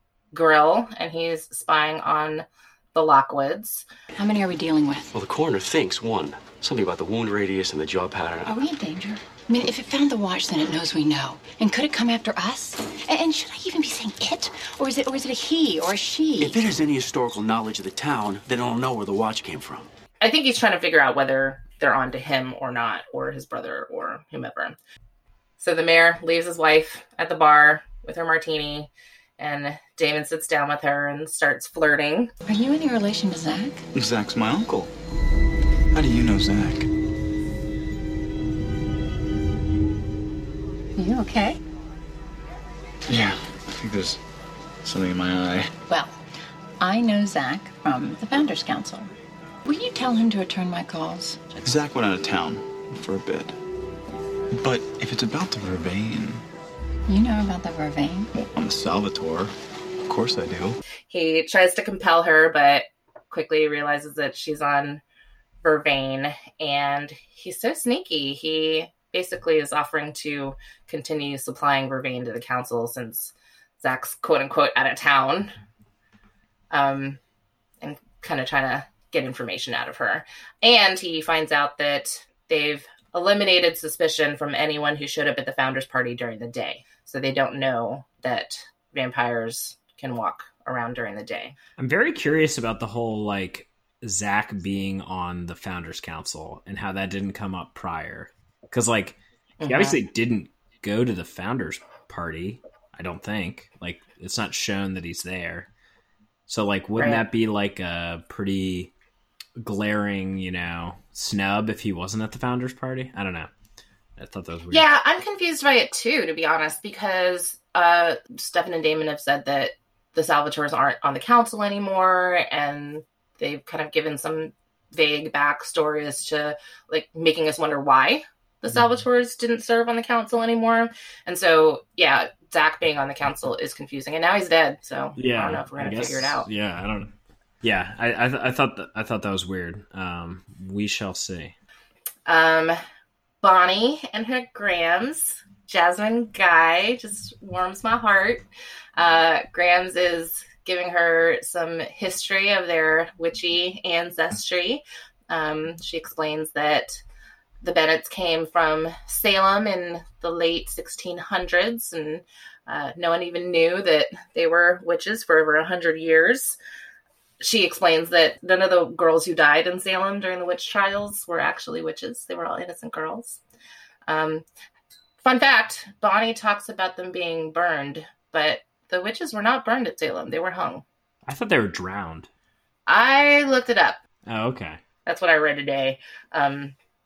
grill and he's spying on the Lockwoods. How many are we dealing with? Well, the coroner thinks one. Something about the wound radius and the jaw pattern. Are we in danger? I mean, if it found the watch, then it knows we know. And could it come after us? And, and should I even be saying it, or is it, or is it a he or a she? If it has any historical knowledge of the town, then it'll know where the watch came from. I think he's trying to figure out whether they're on to him or not, or his brother or whomever. So the mayor leaves his wife at the bar with her martini, and Damon sits down with her and starts flirting. Are you any relation to Zach? Zach's my uncle. How do you know Zach? You okay? Yeah, I think there's something in my eye. Well, I know Zach from the Founders Council. Will you tell him to return my calls? Zach went out of town for a bit. But if it's about the Vervain, You know about the Vervain? well, I'm a Salvatore. Of course I do. He tries to compel her, but quickly realizes that she's on Vervain, and he's so sneaky. He basically is offering to continue supplying Vervain to the council since Zach's quote unquote out of town. Um, and kind of trying to get information out of her. And he finds out that they've eliminated suspicion from anyone who showed up at the founders party during the day. So they don't know that vampires can walk around during the day. I'm very curious about the whole like Zach being on the founders council and how that didn't come up prior. Because like he obviously didn't go to the founders party. I don't think like it's not shown that he's there. So like, wouldn't Right. that be like a pretty glaring, you know, snub if he wasn't at the founders party? I don't know. I thought that was weird. Yeah, I'm confused by it too, to be honest, because uh, Stefan and Damon have said that the Salvatores aren't on the council anymore, and they've kind of given some vague backstory as to like making us wonder why the Salvatores didn't serve on the council anymore. And so, yeah, Zach being on the council is confusing, and now he's dead. So Yeah, I don't know if we're gonna figure it out. Yeah, I don't. Yeah, I I, th- I thought that I thought that was weird. Um, we shall see. Um, Bonnie and her Grams, Jasmine Guy, just warms my heart. Uh, Grams is giving her some history of their witchy ancestry. Um, she explains that the Bennetts came from Salem in the late 1600s, and uh, no one even knew that they were witches for over 100 years she explains that none of the girls who died in Salem during the witch trials were actually witches. They were all innocent girls. Um, fun fact Bonnie talks about them being burned, but the witches were not burned at Salem. They were hung. I thought they were drowned. I looked it up. Oh, okay. That's what I read today. Um,